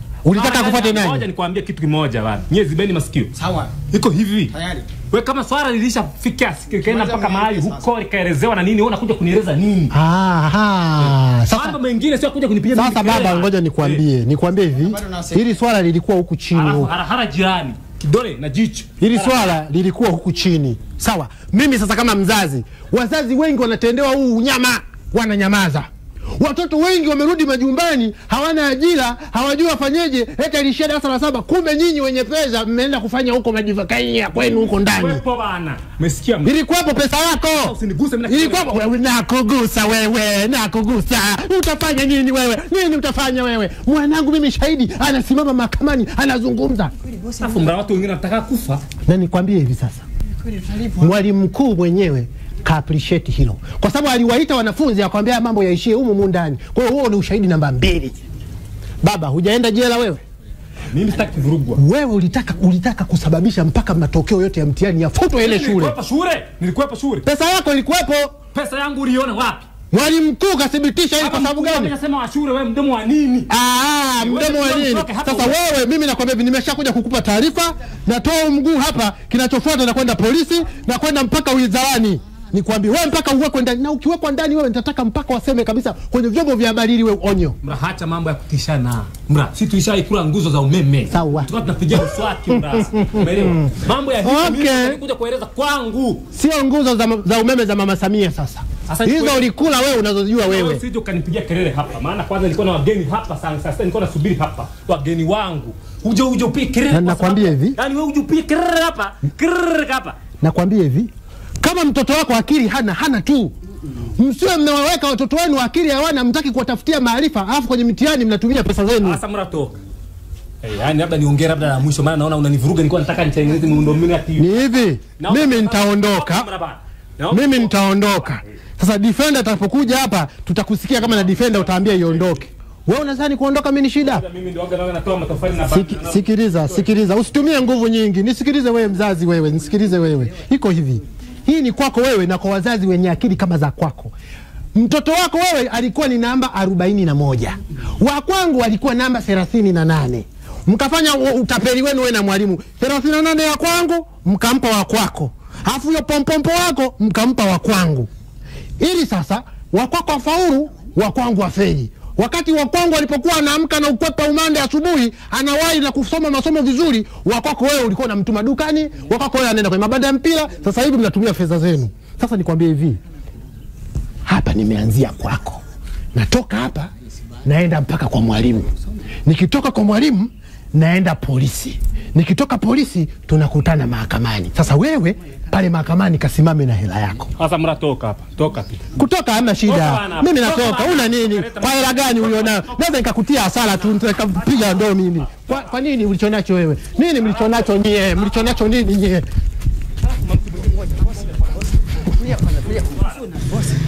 Ulitaka kufuata nani? Ngoja nikwambie kitu kimoja bana. Nyie zibeni masikio. Sawa. Iko hivi. Tayari. We kama swala lilishafikia sikio kaenda mpaka mahali huko likaelezewa na nini, wewe unakuja kunieleza nini? Aha. Sasa Mambo mengine sio kuja kunipigia mimi sasa baba, ngoja nikwambie, nikwambie hivi. Hili swala lilikuwa huku chini huko. harahara jirani, kidole na jicho. Hili swala lilikuwa huku chini. Sawa. Mimi sasa kama mzazi, wazazi wengi wanatendewa huu unyama, wananyamaza. Watoto wengi wamerudi majumbani, hawana ajira, hawajui wafanyeje, eti alishia darasa la saba, kumbe nyinyi wenye pesa mmeenda kufanya huko majivakaini ya kwenu huko ndani. Wepo bana. Umesikia? Ilikuwapo pesa yako. Usiniguse mimi na Ilikuwapo wewe, nakugusa wewe, nakugusa. Utafanya nini wewe? Nini utafanya wewe? Mwanangu mimi shahidi anasimama mahakamani anazungumza. Alafu watu wengine wanataka kufa. Na nikwambie hivi sasa, mwalimu mkuu mwenyewe ka appreciate hilo, kwa sababu aliwaita wanafunzi akwambia mambo yaishie humu humu ndani. Kwa hiyo huo ni ushahidi namba mbili. Baba, hujaenda jela wewe? Mimi sitaki kuvurugwa. Wewe ulitaka ulitaka kusababisha mpaka matokeo yote ya mtihani yafutwe ile shule. Shule. Nilikuwepo shule. Pesa yako ilikuwepo. Pesa yangu uliona wapi? Mwalimu mkuu kathibitisha hili kwa sababu gani? Anasema wa shule wewe mdomo wa nini? Ah, mdomo wa nini? Sasa wewe. wewe, mimi nakwambia hivi, nimeshakuja kukupa taarifa, natoa mguu hapa, kinachofuata nakwenda polisi, nakwenda mpaka wizarani. Nikwambie wewe mpaka uwekwe ndani, na ukiwekwa ndani wewe, nitataka mpaka waseme kabisa kwenye vyombo vya habari, wewe onyo. Mra hata mambo ya kutishana. Mra, si tulishaikula nguzo za umeme. Sawa. tukawa tunapigia mswaki mra. Umeelewa? Mambo ya hivi mimi Okay. nilikuja kueleza kwangu. Sio nguzo za, za umeme za mama Samia. Sasa hizo ulikula wewe, unazojua Wewe wewe. sije ukanipigia kelele hapa. Maana kwanza nilikuwa na wageni hapa sana. Sasa nilikuwa nasubiri hapa. Wageni wangu. Uje uje upige kelele. Na nakwambia hivi. yani wewe uje upige kelele hapa. Kelele hapa. Nakwambia hivi, kama mtoto wako akili hana hana tu msiwe mmewaweka watoto wenu akili hawana, mtaki kuwatafutia maarifa, alafu kwenye mitihani mnatumia pesa zenu. Sasa. Eh, yaani labda niongee labda la mwisho maana naona unanivuruga nilikuwa nataka nitengeneze miundombinu ya TV. Ni hivi, mimi nitaondoka, mimi nitaondoka. Sasa defender atakapokuja hapa, tutakusikia kama na defender utaambia iondoke. Wewe unadhani kuondoka mimi ni shida? Mimi ndio anga natoa matofali na Siki, sikiliza, sikiliza, usitumie nguvu nyingi. Nisikilize wewe mzazi, wewe nisikilize wewe. Iko hivi, hii ni kwako wewe na kwa wazazi wenye akili kama za kwako. Mtoto wako wewe alikuwa ni namba arobaini na moja. Wa kwangu alikuwa namba thelathini na nane. Mkafanya utapeli wenu wewe na mwalimu. Thelathini na nane ya kwangu mkampa wa kwako, alafu hiyo pompompo wako mkampa wa kwangu. Ili sasa wakwako wafaulu, wakwangu wafeli. Wakati wa kwangu alipokuwa anaamka na ukwepa umande asubuhi, anawahi na kusoma masomo vizuri, wakwako wewe ulikuwa unamtuma dukani, wakwako wewe anaenda kwenye mabanda ya mpira. Sasa hivi mnatumia fedha zenu. Sasa nikwambie hivi, hapa nimeanzia kwako, natoka hapa naenda mpaka kwa mwalimu, nikitoka kwa mwalimu naenda polisi, nikitoka polisi tunakutana mahakamani. Sasa wewe pale mahakamani kasimame na hela yako Sasa mra toka hapa. Toka pita. kutoka hamna shida. Mimi natoka, una nini? Kwa hela gani ulionayo? Naweza nikakutia hasara tu, nikapiga ndoo mimi. Kwa, kwa nini ulichonacho wewe? Nini mlichonacho nyie? Mlichonacho nini nyie?